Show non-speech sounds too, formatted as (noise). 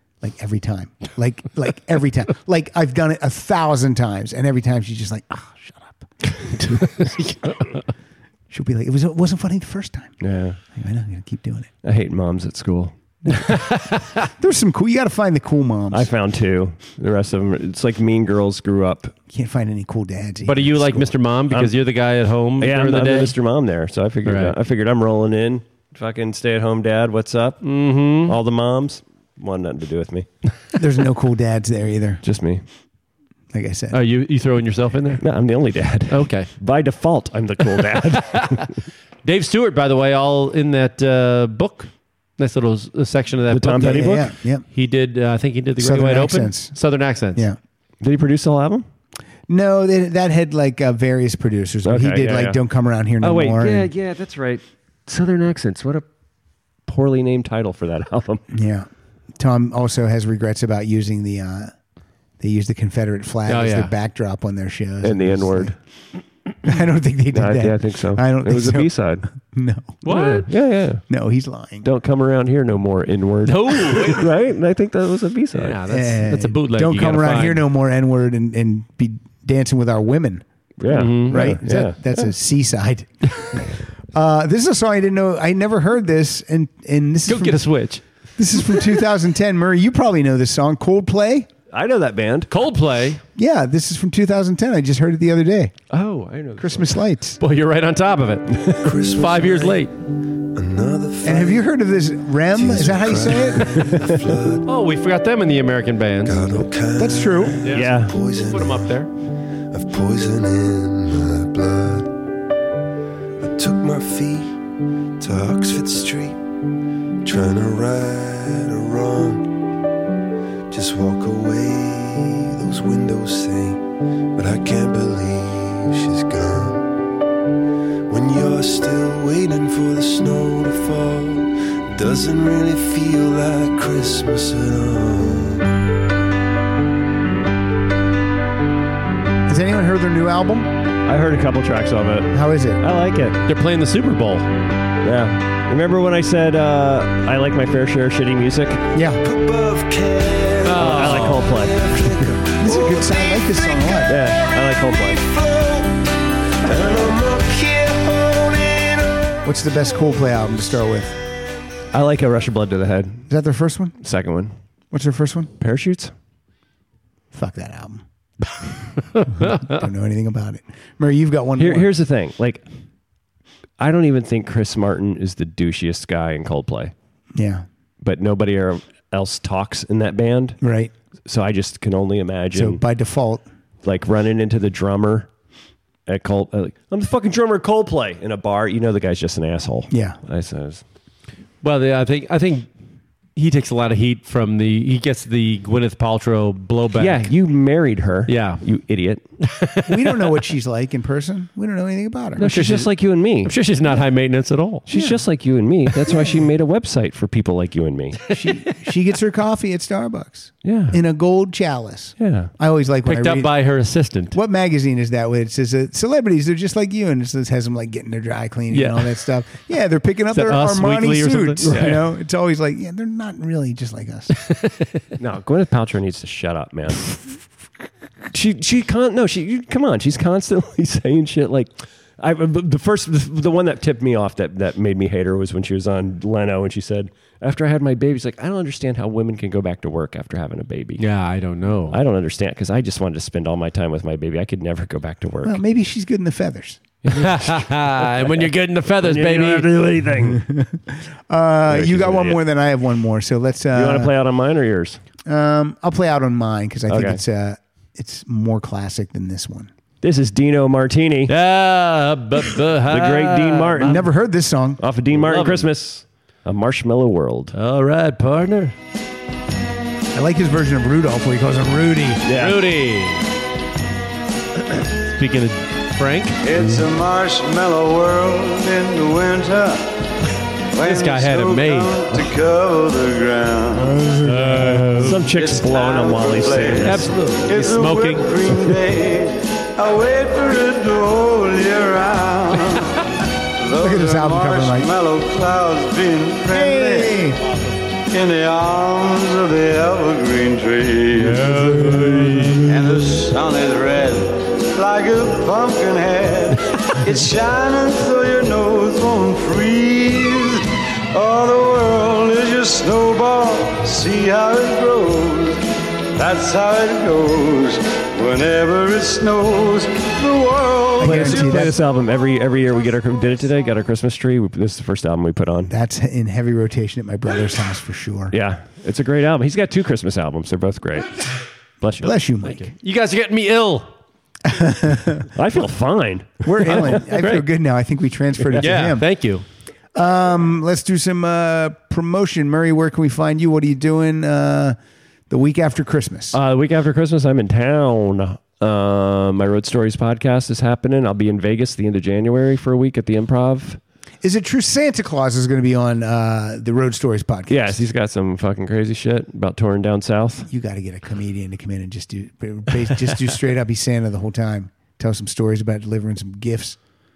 like every time, like (laughs) like every time, like I've done it a thousand times, and every time she's just like, "Ah, shut up." (laughs) She'll be like, "It was it wasn't funny the first time." Yeah, I know. I'm gonna keep doing it. I hate moms at school. There's some cool. You got to find the cool moms. I found two. The rest of them, it's like Mean Girls grew up. Can't find any cool dads. But are you like Mr. Mom because you're the guy at home Yeah, during I'm, the I'm day? Mr. Mom there, so I figured Right. I figured I'm rolling in. Fucking stay at home dad, what's up? Mm-hmm. All the moms want nothing to do with me. There's no cool dads there either. Just me. Like I said. Oh, you you throwing yourself in there? No, I'm the only dad. Okay. By default, I'm the cool dad. Dave Stewart, by the way, all in that uh, book. Nice little s- uh, section of that The Tom book. Petty Yeah, yeah, book? yeah, yeah. He did. Uh, I think he did the Great Southern Wide Accents. Open. Southern accents. Yeah. Did he produce the whole album? No, they, that had like uh, various producers. but he Okay, did yeah, like yeah. "Don't Come Around Here No oh wait, More." yeah, and- yeah, that's right. Southern accents. What a poorly named title for that (laughs) album. yeah. Tom also has regrets about using the. Uh, they used the Confederate flag Oh, as yeah. their backdrop on their shows. And the It was N (laughs) word. like- (laughs) I don't think they did I, that. yeah, I think so. I don't. It think was so. a B side. (laughs) No. What? (laughs) Yeah, yeah. No, he's lying. Don't come around here no more. N word. No. (laughs) right? And I think that was a B side. Yeah, Eh, Don't come around here no more N word and, and be dancing with our women. Yeah. Mhm. Right? Yeah, Is that- yeah. That's Yeah. a (laughs) seaside. uh, this is a song I didn't know. I never heard this. And, and this is from, (laughs) get a switch. This is (laughs) from 2010. Murray, you probably know this song, Coldplay. I know that band. Coldplay. Yeah, this is from 2010. I just heard it the other day. Oh, I know. Christmas Lights. Boy, you're right on top (laughs) of it. (laughs) Five years late. And have you heard of this REM? Is that how you say it? oh, we forgot them in the American bands. That's true. Yeah. Put them up there. of poison in my blood. I took my feet to Oxford Street, trying to right a wrong. Just walk away, those windows say, but I can't believe she's gone. When you're still waiting for the snow new album? I heard a couple tracks of it. How is it? I like it. They're playing the Super Bowl. Yeah. Remember when I said uh, I like my fair share of shitty music? Yeah. I like Coldplay. this is a good song. I like this song a lot. Yeah, I like Coldplay. What's the best Coldplay album to start with? I like A Rush of Blood to the Head. Is that their first one? Second one. What's their first one? Parachutes. Fuck that album. (laughs) Don't know anything about it. Mary, you've got one. Here, more. here's the thing. Like, I don't even think Chris Martin is the douchiest guy in Coldplay, Yeah. but nobody er- else talks in that band. Right. So I just can only So imagine. by default, like running into the drummer at Cold. uh, like, I'm the fucking drummer at Coldplay in a bar. You know the guy's just an asshole. Yeah. I says. Well, yeah, I think I think he takes a lot of heat from the. He gets the Gwyneth Paltrow blowback. Yeah, you married her. Yeah, you idiot. we don't know what she's like in person. We don't know anything about her. No, she's just like you and me. I'm sure she's not high maintenance at all. She's just like you and me. That's why she made a website for people like (laughs) you and me. she gets her coffee at Starbucks. Yeah. In a gold chalice. Yeah. I always like when Picked I up read- by her assistant. What magazine is that? Where it says uh, celebrities, they're just like you, and it says, has them like getting their dry cleaning Yeah. and all that stuff. Yeah, they're picking up Is that their Us Armani Weekly or something? suits. Yeah. You know, it's always like, yeah, they're not really just like (laughs) us. No, Gwyneth Paltrow needs to shut up, (laughs) man. she she can't. No, she you- come on. She's constantly (laughs) saying shit like. I, uh, the first, the one that tipped me off that, that made me hate her was when she was on Leno and she said, After I had my baby, she's like, I don't understand how women can go back to work after having a baby. Yeah, I don't know. I don't understand because I just wanted to spend all my time with my baby. I could never go back to work. (laughs) well, maybe she's good in the feathers. (laughs) and when you're good in the feathers, You baby, don't have to do (laughs) anything. Uh, Eric you is got an one idiot. more than I have one more. So let's. Uh, you want to play out on mine or yours? Um, I'll play out on mine because I think Okay. it's uh, it's more classic than this one. This is Dino Martini. the great Dean Um, Martin. Never heard this song. Off of Dean Martin Love him. Christmas, A Marshmallow World. All right, partner. I like his version of Rudolph where he calls him Rudy. Yeah. Rudy. Speaking of Frank, It's a marshmallow world in the winter. When This guy the had it snow made. comes To cover the ground. Some chick's blowing on while he's singing. Absolutely. It's smoking. A whipped cream day. I wait for it to all year (laughs) round. Look at this album cover, Mike. Marshmallow clouds being friendly in the arms of the evergreen tree. And the sun is red like a pumpkin head. it's shining so your nose won't freeze. All the world is your snowball. See how it grows. That's how it goes. Whenever it snows, the world I is guarantee your that. this album every every year we get our did it today got our Christmas tree we, this is the first album we put on That's in heavy rotation at my brother's house for sure. yeah it's a great album he's got two Christmas albums they're both great bless you Bless you, Mike. you guys are getting me ill. I feel fine (laughs) We're Ellen. I feel Great. good now. I think we transferred it yeah, to him. thank you. Um, let's do some uh, promotion. Murray, where can we find you? What are you doing uh, the week after Christmas? Uh, the week after Christmas, I'm in town. Uh, my Road Stories podcast is happening. I'll be in Vegas the end of January for a week at the Improv. Is it true Santa Claus is going to be on uh, the Road Stories podcast? Yes, he's got some fucking crazy shit about touring down south. You got to get a comedian to come in and just do ba- just do straight up be Santa the whole time. Tell some stories about delivering some gifts.